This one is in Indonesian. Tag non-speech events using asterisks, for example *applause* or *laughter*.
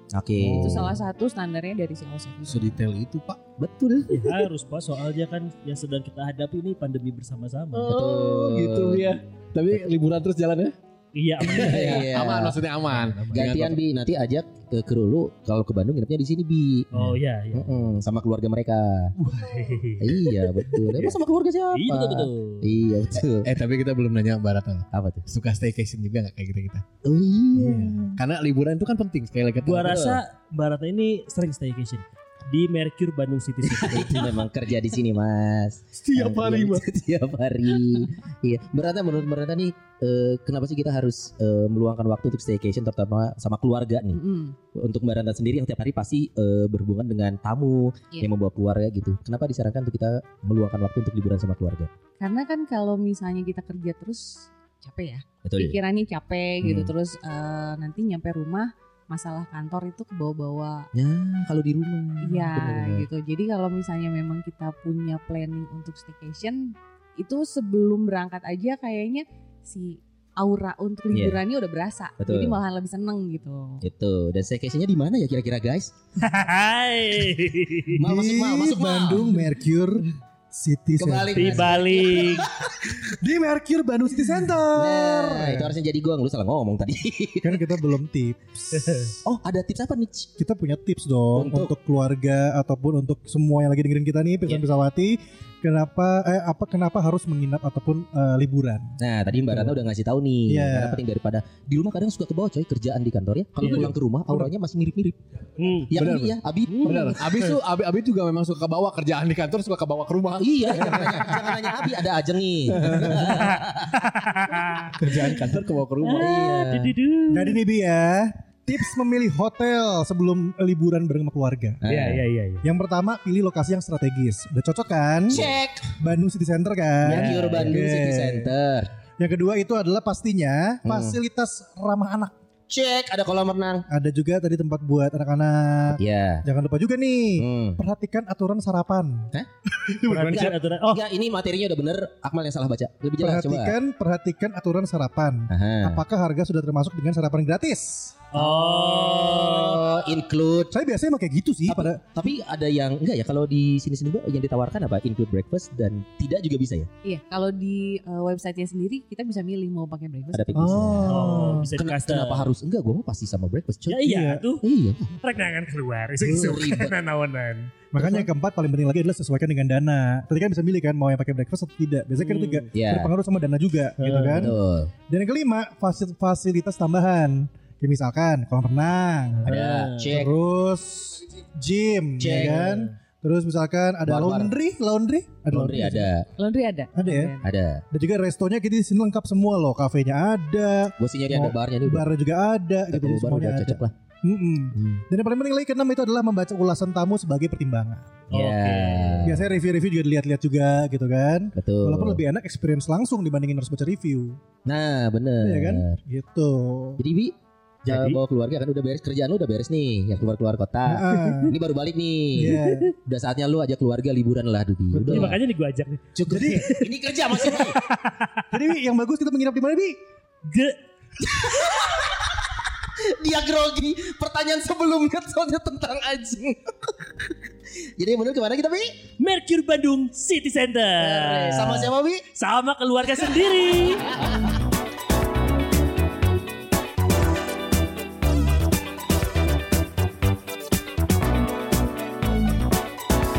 Oke. itu salah satu standarnya dari si OSEF itu. Sedetail itu pak. Betul. Ya harus pak soalnya kan yang sedang kita hadapi ini pandemi bersama-sama. Oh gitu ya. Tapi liburan terus jalan ya? Iya. *laughs* Iya. Aman maksudnya aman. Gantian Dengan- bi nanti ajak ke Kerulu kalau ke Bandung nginepnya di sini bi. Oh iya iya. Mm-mm, sama keluarga mereka. *laughs* iya betul. Emang sama keluarga siapa? Iya betul betul. Iya betul. Eh tapi kita belum nanya Mbak Ratna loh. Apa tuh? Suka staycation juga gak kayak kita-kita? Oh iya. Karena liburan itu kan penting sekali lagi. kata Gua Ratna. rasa Barat ini sering staycation di Mercure Bandung City Center. Itu memang kerja di sini mas. Setiap Eh, hari iya, *laughs* Mbak. Setiap hari. iya. Berarti menurut Mbak Ratna nih, eh, kenapa sih kita harus eh, meluangkan waktu untuk staycation terutama sama keluarga nih? Mm-mm. Untuk Mbak Ratna sendiri yang tiap hari pasti eh, berhubungan dengan tamu Iya. yang membawa keluarga gitu. Kenapa disarankan untuk kita meluangkan waktu untuk liburan sama keluarga? karena kan kalau misalnya kita kerja terus capek ya Betul. pikirannya capek gitu Iya. Hmm. terus eh, nanti nyampe rumah masalah kantor itu kebawa-bawa Ya kalau di rumah. Iya Bener. gitu jadi kalau misalnya memang kita punya planning untuk staycation itu sebelum berangkat aja kayaknya si aura untuk Iya. liburannya udah berasa Betul. jadi malahan lebih seneng gitu Itu dan staycationnya di mana ya kira-kira guys? *laughs* Hai. Mal, masuk mal, masuk mal. iya. Bandung Mercure City *laughs* Kebalik. Center. Di *laughs* balik. Di Mercure Bandung City Center. Nah, itu harusnya jadi gong. Lu salah ngomong tadi. Kan kita belum *laughs* tips. Oh, ada tips apa nih? kita punya tips dong Untuk- Iya. untuk, keluarga ataupun untuk semua yang lagi dengerin kita nih pemirsa Pisawati kenapa eh apa kenapa harus menginap ataupun eh, liburan Nah, tadi Mbak Ratna udah ngasih tahu nih. Iya. Karena penting daripada di rumah kadang suka ke bawah coy kerjaan di kantor ya. Kalau Iya. pulang ke rumah auranya masih mirip-mirip. Hmm. Ya Benar, ini ya, Abi. Benar. Abis tuh Abi, Abi juga memang suka bawa kerjaan di kantor suka kebawa ke rumah. Iya, jangan nanya, jangan nanya Abi ada Ajeng nih. kerjaan kantor kebawa ke rumah. Iya. Ah, dududu. jadi nih Bi ya tips memilih hotel sebelum liburan bareng sama keluarga Nah, Iya iya iya. iya. yang pertama pilih lokasi yang strategis udah cocok kan Cek. Bandung City Center kan Iya. Mercure Bandung Oke. City Center. yang kedua itu adalah pastinya Hmm. fasilitas ramah anak Cek ada kolam renang. ada juga tadi tempat buat anak-anak Iya. jangan lupa juga nih Hmm. perhatikan aturan sarapan *laughs* Perhatikan aturan. Oh Ya ini materinya udah bener Akmal yang salah baca Lebih jelas coba Nah. perhatikan perhatikan aturan sarapan Aha. apakah harga sudah termasuk dengan sarapan gratis? oh. Oh, include. Saya biasanya pakai gitu sih. Apa? Pada Tapi ada yang enggak ya kalau di sini-sini Mbak, yang ditawarkan apa? Include breakfast dan tidak juga bisa ya? Iya, kalau di eh, websitenya sendiri kita bisa milih mau pakai breakfast. Ada pilihan. Oh, Oh. bisa Ken- di-custom. kenapa harus enggak? Gue mau pasti sama breakfast. Coy. Ya iya Iya. tuh. Iya. Rekanangan keluar. isu-isu, *laughs* Ribet. naonan. Makanya yang keempat paling penting lagi adalah sesuaikan dengan dana. Tadi kan bisa milih kan mau yang pakai breakfast atau tidak. Biasanya kan itu Hmm. juga Iya. berpengaruh sama dana juga gitu kan. Betul. Dan yang kelima fasil- fasilitas tambahan. Kayak misalkan kolam renang, ya. Ada Ah, Iya, cek terus gym, ya Cek. kan. Terus misalkan ada Bar-bar. laundry, laundry, ada laundry ada, Laundry ada. Ada ya? ada. Dan juga restonya kita di sini lengkap semua loh. Kafenya ada, Gue sih nyari ada Mau- barnya nih udah. barnya juga ada, Kita perlu gitu jadi bar semuanya udah ada. cocok Hmm. lah. Mm-mm. Dan yang paling penting lagi keenam itu adalah membaca ulasan tamu sebagai pertimbangan. Iya. Biasanya review-review juga dilihat-lihat juga gitu kan. Betul. Walaupun lebih enak experience langsung dibandingin harus baca review Nah, bener. Iya kan? *laughs* gitu. Jadi Bi, Jadi? Jadi? bawa keluarga kan udah beres kerjaan lu udah beres nih yang keluar keluar kota Ah, ini baru balik nih Iya. udah saatnya lu ajak keluarga liburan lah Dudi Betul. udah Ini lah. makanya nih gue ajak nih. cukup Jadi- ini kerja masih Bi. Jadi Bi, yang bagus kita menginap di mana Bi? Ge dia grogi pertanyaan sebelumnya soalnya tentang anjing jadi yang bener kemana kita bi Mercure Bandung City Center. sama siapa bi Iya, Sama keluarga sendiri.